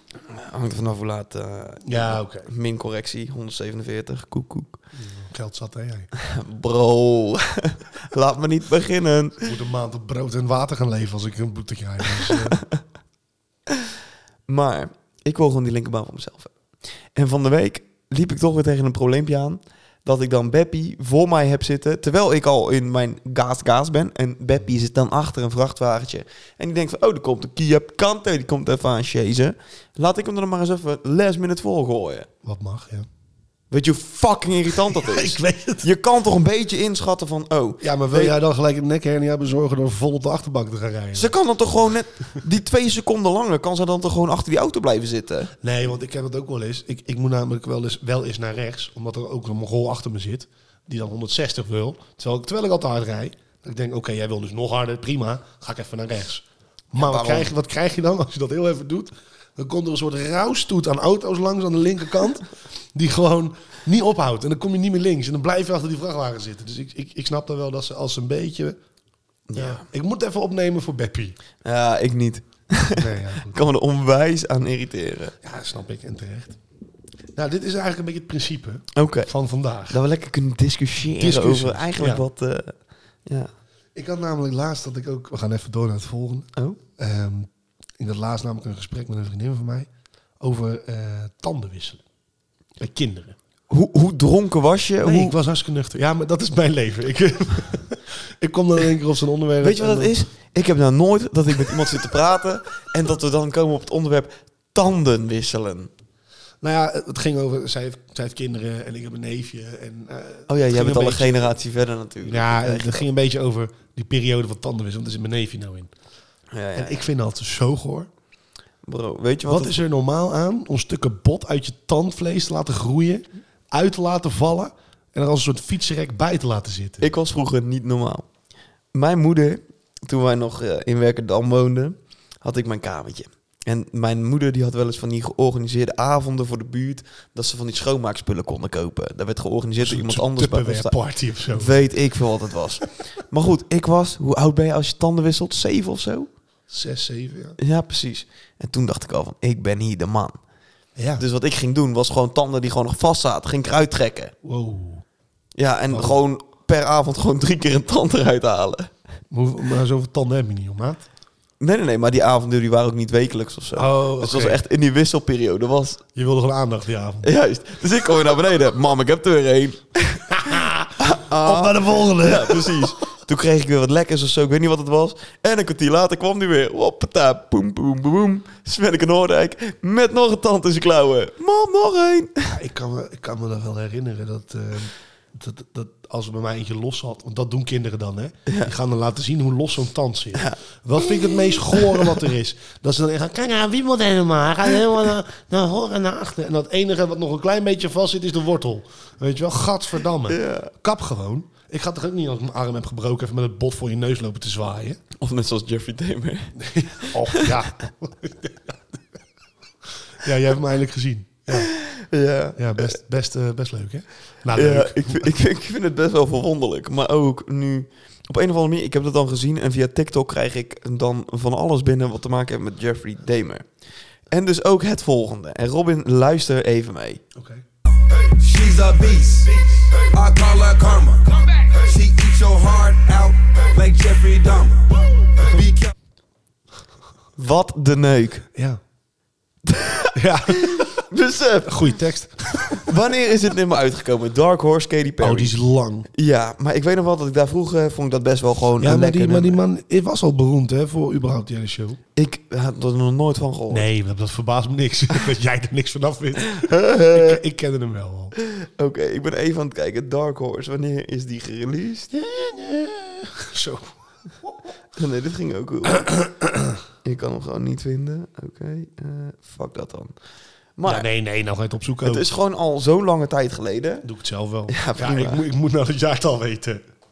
hangt er vanaf hoe laat... eh, Ja, oké. Min correctie, 147, koek koek. Geld zat, hè, jij? Bro, Laat me niet beginnen. Ik moet een maand op brood en water gaan leven als ik een boete krijg. Dus, eh, Maar ik wil gewoon die linkerbaan voor mezelf hebben. En van de week liep ik toch weer tegen een probleempje aan. Dat ik dan Beppie voor mij heb zitten. Terwijl ik al in mijn gaas-gaas ben. En Beppie zit dan achter een vrachtwagentje. En die denkt van, oh, er komt een Kia Picanto. Die komt even aan chasen. Laat ik hem er dan maar eens even last minute voor gooien. wat mag, ja. Weet je hoe fucking irritant dat is? weet het. Je kan toch een beetje inschatten van, oh... Ja, maar wil weet- jij dan gelijk een nekhernia bezorgen door vol op de achterbank te gaan rijden? Ze kan dan toch gewoon net... Die twee seconden langer kan ze dan toch gewoon achter die auto blijven zitten? Nee, want ik heb het ook wel eens. Ik, ik moet namelijk wel eens, wel eens naar rechts, omdat er ook een Mongool achter me zit, die dan 160 wil. Terwijl ik, terwijl ik al te hard rijd, dat ik denk, oké, jij wil dus nog harder, prima, ga ik even naar rechts. Maar wat waarom? krijg, je- wat krijg je dan als je dat heel even doet? Dan komt er een soort rouwstoet aan auto's langs aan de linkerkant, die gewoon niet ophoudt. En dan kom je niet meer links en dan blijf je achter die vrachtwagen zitten. Dus ik, ik, ik snap dan wel dat ze als ze een beetje... Ja. Ik moet even opnemen voor Beppie. Ja, ik niet. Nee, ja, goed. Ik kan me er onwijs aan irriteren. Ja, snap ik. En terecht. Nou, dit is eigenlijk een beetje het principe Oké. van vandaag. Dat we lekker kunnen discussiëren Discussies, over eigenlijk ja. wat... eh, ja. Ik had namelijk laatst dat ik ook... We gaan even door naar het volgende. Oh? Ehm, ik had laatst namelijk een gesprek met een vriendin van mij... over eh, tanden wisselen. Bij kinderen. Hoe, hoe dronken was je? Nee, Eh, hoe, ik was hartstikke nuchter. Ja, maar dat is mijn leven. Ik, ik kom dan in één keer op zo'n onderwerp. Weet je wat en dat dan- is? Ik heb nou nooit dat ik met iemand zit te praten... en dat we dan komen op het onderwerp tanden wisselen. Nou ja, het ging over... Zij heeft, zij heeft kinderen en ik heb een neefje. En, eh, het Oh ja, ging jij bent een al een beetje- generatie verder natuurlijk. Ja, het ging een beetje over die periode van tanden wisselen. Want er zit mijn neefje nou in. Ja, ja. En ik vind dat zo goor. Bro, weet je wat, Wat het- is er normaal aan om stukken bot uit je tandvlees te laten groeien, uit te laten vallen en er als een soort fietsenrek bij te laten zitten? Ik was vroeger niet normaal. Mijn moeder, toen wij nog eh, in Werkendam woonden, had ik mijn kamertje. En mijn moeder die had wel eens van die georganiseerde avonden voor de buurt... dat ze van die schoonmaakspullen konden kopen. Daar werd georganiseerd door Zo'n- iemand zo'n anders bij ons. Tupperware party of zo. Weet ik veel wat het was. maar goed, ik was... Hoe oud ben je als je tanden wisselt? Zeven of zo? Zes, zeven, ja. Ja, precies. En toen dacht ik al van, ik ben hier de man. ja. Dus wat ik ging doen, was gewoon tanden die gewoon nog vast zaten. Ging ik eruit trekken. wow. Ja, en Oh. gewoon per avond gewoon drie keer een tand eruit halen. Maar, hoeveel- maar zoveel tanden heb je niet, hoor, maat. Nee, nee, nee, maar die avonden die waren ook niet wekelijks of zo. Oh, Dus het oké. was echt in die wisselperiode was. Je wilde gewoon aandacht die avond. Juist. Dus ik kom weer naar beneden. Mam, ik heb er weer één. Op naar de volgende. Ah. Ja, precies. Toen kreeg ik weer wat lekkers of zo, ik weet niet wat het was. En een kwartier later kwam die weer. Hoppata, poem, poem, poem, poem. Svenneke Noordijk met nog een tand in zijn klauwen. Mam, nog één. Ja, ik, kan me, ik kan me nog wel herinneren dat, eh, dat, dat als er bij mij eentje los had, want dat doen kinderen dan, hè? Die gaan dan laten zien hoe los zo'n tand zit. Wat vind ik het meest gore wat er is? Dat ze dan echt gaan, kijk naar wie moet helemaal, hij gaat helemaal naar, naar horen en naar achter. En dat enige wat nog een klein beetje vast zit, is de wortel. Weet je wel, gadverdamme. Ja. Kap gewoon. Ik ga toch ook niet als ik mijn arm heb gebroken even met het bot voor je neus lopen te zwaaien. Of net zoals Jeffrey Dahmer. Och, ja. ja, jij hebt me eindelijk gezien. Ja. Ja. Ja, best, best, eh, best leuk, hè? Nou, Ja, leuk. ik, vind- ik, vind- ik vind het best wel verwonderlijk. Maar ook nu, op een of andere manier, ik heb dat dan gezien en via TikTok krijg ik dan van alles binnen wat te maken heeft met Jeffrey Dahmer. En dus ook het volgende. En Robin, luister even mee. Oké. She's a beast. I call her karma. She eats your heart out like Jeffrey Dahmer. Be careful. Wat de neuk. Ja. ja, Besef, goede tekst. wanneer is dit nummer uitgekomen? Dark Horse, Katy Perry. Oh, die is lang. Ja, maar ik weet nog wel dat ik daar vroeger eh, vond ik dat best wel gewoon Ja, een maar lekker die, maar die nummer. man hij was al beroemd, hè, voor überhaupt die hele show. Ik had er nog nooit van gehoord. Nee, dat, dat verbaast me niks. dat jij er niks vanaf vindt. ik, ik kende hem wel al. Oké, ik ben even aan het kijken. Dark Horse, wanneer is die gereleased? Zo. Nee, dit ging ook goed. Ik kan hem gewoon niet vinden. Oké, eh, fuck dat dan. Maar Ja, nee, nee, nou ga je het opzoeken. het ook. is gewoon al zo lange tijd geleden. Doe ik het zelf wel. Ja, prima. ik, moet, ik moet nou het jaartal weten.